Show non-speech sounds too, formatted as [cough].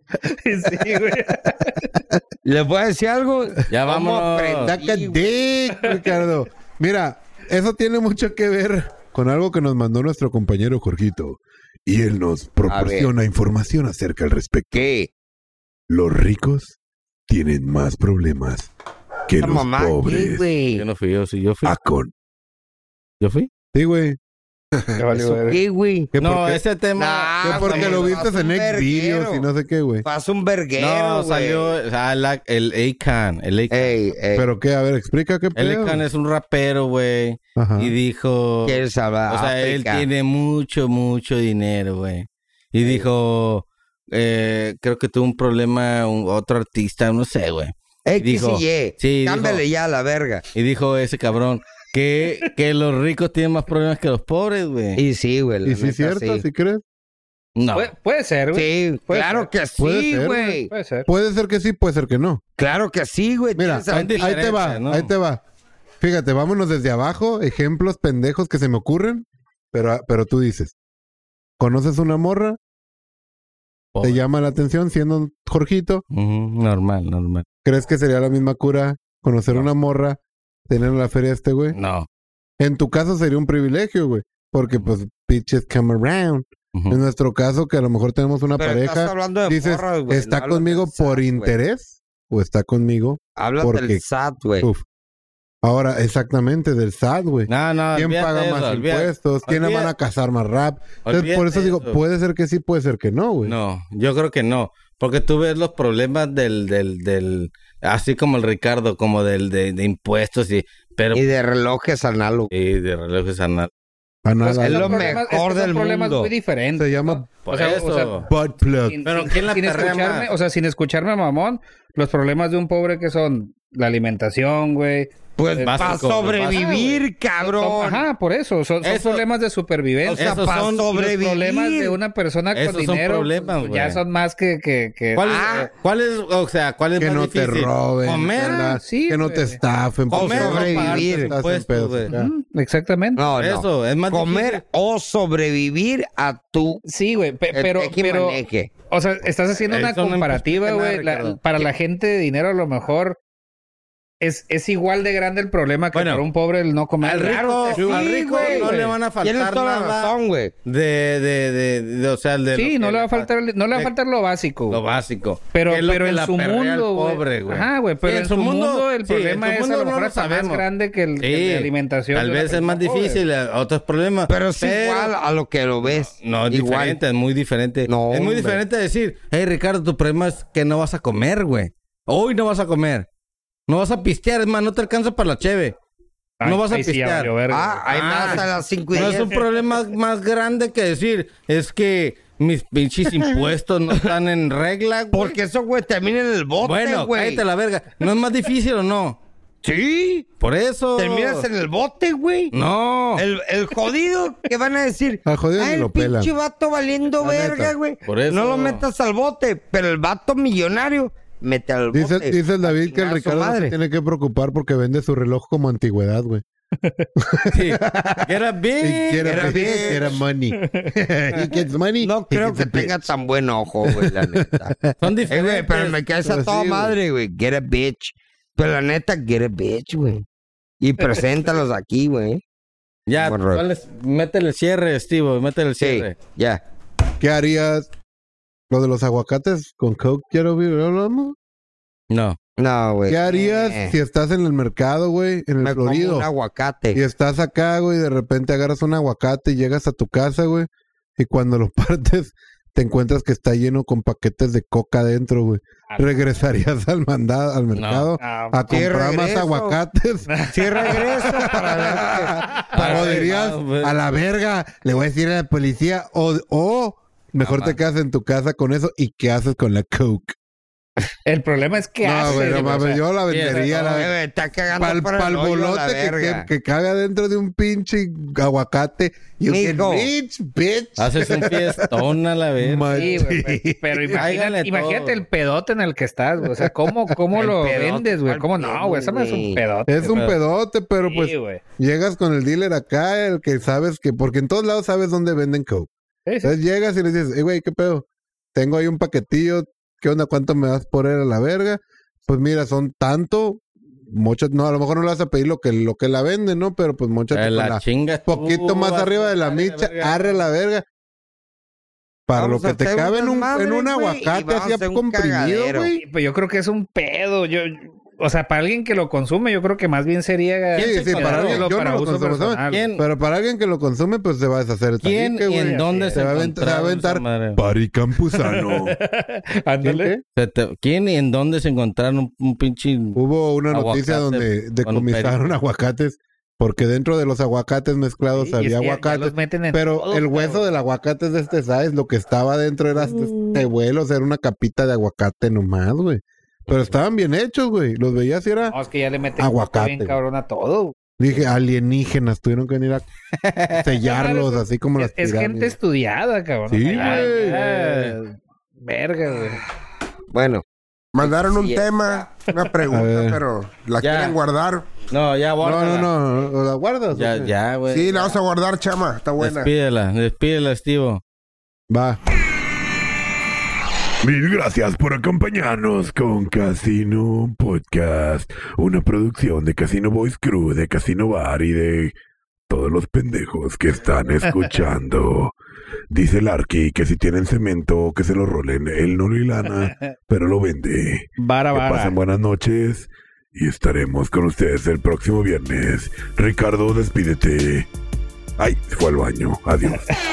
sí, güey. [laughs] Les voy a decir algo. Ya ¿Cómo vámonos. aprendí, Saca güey? dick, Ricardo. Mira, eso tiene mucho que ver con algo que nos mandó nuestro compañero Jorgito. Y él nos proporciona información acerca al respecto. ¿Qué? Los ricos tienen más problemas que Esta los mamá, ¿qué, pobres. Yo güey? no fui yo, sí, yo fui. Ah, con- Yo fui. Sí, güey. Te vale, ¿Eso güey. ¿Qué, güey? Que No, porque, ese tema. Nah, que ah, porque güey, lo viste vas en un Next Videos y verguero. no sé qué, güey. Pasa un verguero, no, güey. salió o sea, la- el Akon. El Akon. Ey, ey. Pero qué, a ver, explica qué El pedo. Akon es un rapero, güey. Ah. Ajá. Y dijo. ¿Quieres hablar? O sea, él África? tiene mucho, mucho dinero, güey. Y dijo, eh, creo que tuvo un problema un, otro artista, no sé, güey. X dijo- y Y. sí, Cámbiale dijo- ya a la verga. Y dijo ese cabrón que, que los ricos tienen más problemas que los pobres, güey. Y sí, güey. la ¿Y si neta, es cierto? Sí, ¿Si crees? No. Puede, puede ser, güey. Sí, Puede claro ser. que Puede sí, ser, güey. Puede ser. Puede ser que sí, puede ser que no. Claro que sí, güey. Mira, Tienes a- ahí, ahí te va, diferencias, ¿no? ahí te va. Fíjate, vámonos desde abajo, ejemplos pendejos que se me ocurren, pero, pero tú dices, ¿conoces una morra? Pobre. ¿Te llama la atención siendo un Jorgito? Ujú, normal, normal. ¿Crees que sería la misma cura conocer una morra, tener en la feria a este güey? No. En tu caso sería un privilegio, güey, porque pues bitches come around. Ujú. En nuestro caso, que a lo mejor tenemos una pero estás pareja, hablando de dices, morras, güey, ¿está no hablas conmigo del por SAT, güey. interés o está conmigo? Hablas ¿Por qué? del SAT, güey. Uf. Ahora, exactamente, del SAT, güey. No, no. ¿Quién olvídate paga de más eso, olvídate- impuestos? ¿Quién la olvídate- van a casar más rap? Entonces, por olvídate eso digo, de puede ser que sí, puede ser que no, güey. No, yo creo que no. Porque tú ves los problemas del, del, del, así como el Ricardo, como del, de, de impuestos y, pero, Y de relojes análogos. y de relojes anal. A Pues nada. es son lo problemas- mejor son del problemas mundo. muy diferentes. Se llama Por O sea, eso. o sea, butt plug. Sin- Pero sin- ¿quién la sin perrea escucharme, más? o sea, sin escucharme mamón, los problemas de un pobre que son la alimentación, güey. Pues Eh, para básico, sobrevivir, cabrón. Ajá, por eso. Son, son Eso- problemas de O sea, supervivencia. Esos para son los Los sobrevivir. problemas de una persona con Esos son dinero problemas, pues, ya güey. son más que... que, que- ¿Cuál es, Ah. cuál es- o sea, cuál es Que más no te difícil? roben. Comer, ¿verdad? Ah, sí, que no güey. te estafen. por comer, o favor. pagar sobrevivir. tus Estás en impuestos, pedos, güey. ya. Ujú, Exactamente. No, no. Eso, es más Comer o sobrevivir a tu Sí, güey, pe- Eh, pero, tejimaneje. pero, o sea, estás haciendo Eh, una eso no comparativa, implica nada, güey, la- Ricardo. para la gente de dinero a lo mejor es, es igual de grande el problema que Bueno, para un pobre el no comer. Al rico, Claro que sí, al rico güey. no le van a Tienes faltar toda la nada razón, güey. de, de, de, de- o sea, de Sí, lo no que le va a faltar, no le va a de- faltar lo básico. güey. lo básico. Pero, Que es lo pero que en la su perrea al mundo, güey. pobre, güey. Ajá, güey, pero Sí, en, su mundo, el sí, en problema su es mundo a lo no lo mejor hasta más sabemos. grande que el, que el Sí, de alimentación. Tal de la vez es más persona pobre. difícil, eh, otros problemas. Pero es igual a lo que lo ves. No, es Igual. diferente, es muy diferente. No, es muy hombre. diferente decir, hey Ricardo, tu problema es que no vas a comer, güey. Hoy no vas a comer. No vas a pistear, es más, no te alcanza para la cheve. Ay, no vas a ahí sí ya pistear. valió verga, Ah, ahí Ah, más a las 5 y No es 10. un problema más grande que decir, es que mis [laughs] pinches impuestos no están en regla, güey. Porque eso, güey, termina en el bote, bueno, güey. cállate la verga. ¿No es más difícil o no? Sí, Por eso. terminas en el bote, güey. No. El, el jodido que van a [laughs] decir, Al jodido "Ah, ni el lo pelan". pinche vato valiendo La neta. verga, güey. Por eso. No lo metas al bote, pero el vato millonario, mete al bote. Dice, dice el David que Chingar el a su Ricardo no madre. se tiene que preocupar porque vende su reloj como antigüedad, güey. Sí. [laughs] Get a big. Y quiere Eh, era era, bitch. [laughs] money. [laughs] He gets money. No he creo gets que a bitch. tenga tan buen ojo, güey, la [laughs] neta. Son Eh, diferentes. güey, pero me caes Pero a sí, toda güey. madre, güey. Get a bitch. Pero la neta, get a bitch, güey. Y [laughs] preséntalos aquí, güey. Ya, Buen rollo. ¿cuál es? métele el cierre, Steve, métele el Sí, cierre. ya. ¿Qué harías? Lo de los aguacates con Coke, quiero vivir, hablamos. No. No, güey. ¿Qué harías Eh. si estás en el mercado, güey, en el Me como Florido? un aguacate. Y estás acá, güey, y de repente agarras un aguacate y llegas a tu casa, güey, y cuando lo [laughs] partes te encuentras que está lleno con paquetes de coca dentro, güey. ¿Regresarías al mandado, al mercado Ah, a Ah, Sí, comprar más regreso. aguacates? Si regreso para ver o sí, dirías, no, pues. a la verga, le voy a decir a la policía, o, o mejor te quedas en tu casa con eso y qué haces con la coke. [laughs] El problema es que No, haces, güey, no güey, o sea, mames, yo la sí, vendería. que- la- Oye, eh, güey, está cagando Pal, por el hoyo, la palbolote que, verga. que, que cabe adentro de un pinche aguacate. You get Mijo. rich, bitch. pues, Haces un fiestón a la vez. Ma- Sí, [laughs] [laughs] güey, sí. pe- pero Cáigale imagínate, todo. imagínate el pedote en el que estás, güey. O sea, ¿cómo, cómo El lo pedote, vendes, güey? ¿cuál ¿Cómo no, güey? Eso no es güey? un pedote. Es un pedote, pero pues Sí, güey. llegas con el dealer acá, el que sabes que, porque en todos lados sabes dónde venden coke. Sí, sí. Entonces llegas y le dices, hey, güey, ¿qué pedo? Tengo ahí un paquetillo, ¿qué onda? ¿Cuánto me vas por él a la verga? Pues mira, son tanto, muchas, no, a lo mejor no le vas a pedir lo que, lo que la venden, ¿no? Pero pues muchas Eh, la chingas tú, poquito Uh, más vas a arriba de la darle micha, verga. arre la verga. Para Vamos lo a que te hacer cabe en unas un, madres, en un güey, y aguacate vamos a así hacer un comprimido, cagadero. güey. Sí, Pues yo creo que es un pedo. Yo, o sea, para alguien que lo consume, yo creo que más bien sería. Sí, sí, para alguien- darlo yo no para lo uso consumo, ¿sabes? personal. ¿Quién? Pero para alguien que lo consume, pues se va a deshacer. el ¿Quién tabique, y güey. en dónde se se va a avent- se va a encontraron esa aventar. madre? Pari [laughs] Campuzano. Ándale. ¿Quién, Se te- ¿Quién y en dónde se encontraron un, un pinche... Hubo una noticia Aguacate donde con un decomisaron [laughs] perico. aguacates porque dentro de los aguacates mezclados Sí, y había es que ya aguacates. los meten en Pero todo, el hueso cabrón. del aguacate es de este size. Lo que estaba dentro era este, este vuelo. o sea, era una capita de aguacate nomás, güey. Pero estaban bien hechos, güey. Los veías y era... No, es que ya le meten Aguacate, bien güey. cabrón a todo. Dije, alienígenas. Tuvieron que venir a [laughs] sellarlos así como las Es, es gente pirámides. estudiada, cabrón. Sí, O sea, güey. ya- ya- Verga, güey. Bueno, Mandaron un Sí, tema, una A pregunta, ver. pero la Ya. quieren guardar. No, ya, No, guárdala. no, no. no, ¿La guardas? Ya, o qué? ya, güey. Sí, la vamos a guardar, chama. Está buena. Despídela, despídela, Estivo. Va. Mil gracias por acompañarnos con Casino Podcast, una producción de Casino Boys Crew, de Casino Bar y de todos los pendejos que están escuchando. Dice Larky que si tienen cemento, que se lo rolen. Él no lo hilana, pero lo vende. Vara, Que pasen buenas noches y estaremos con ustedes el próximo viernes. Ricardo, despídete. Ay, se fue al baño. Adiós.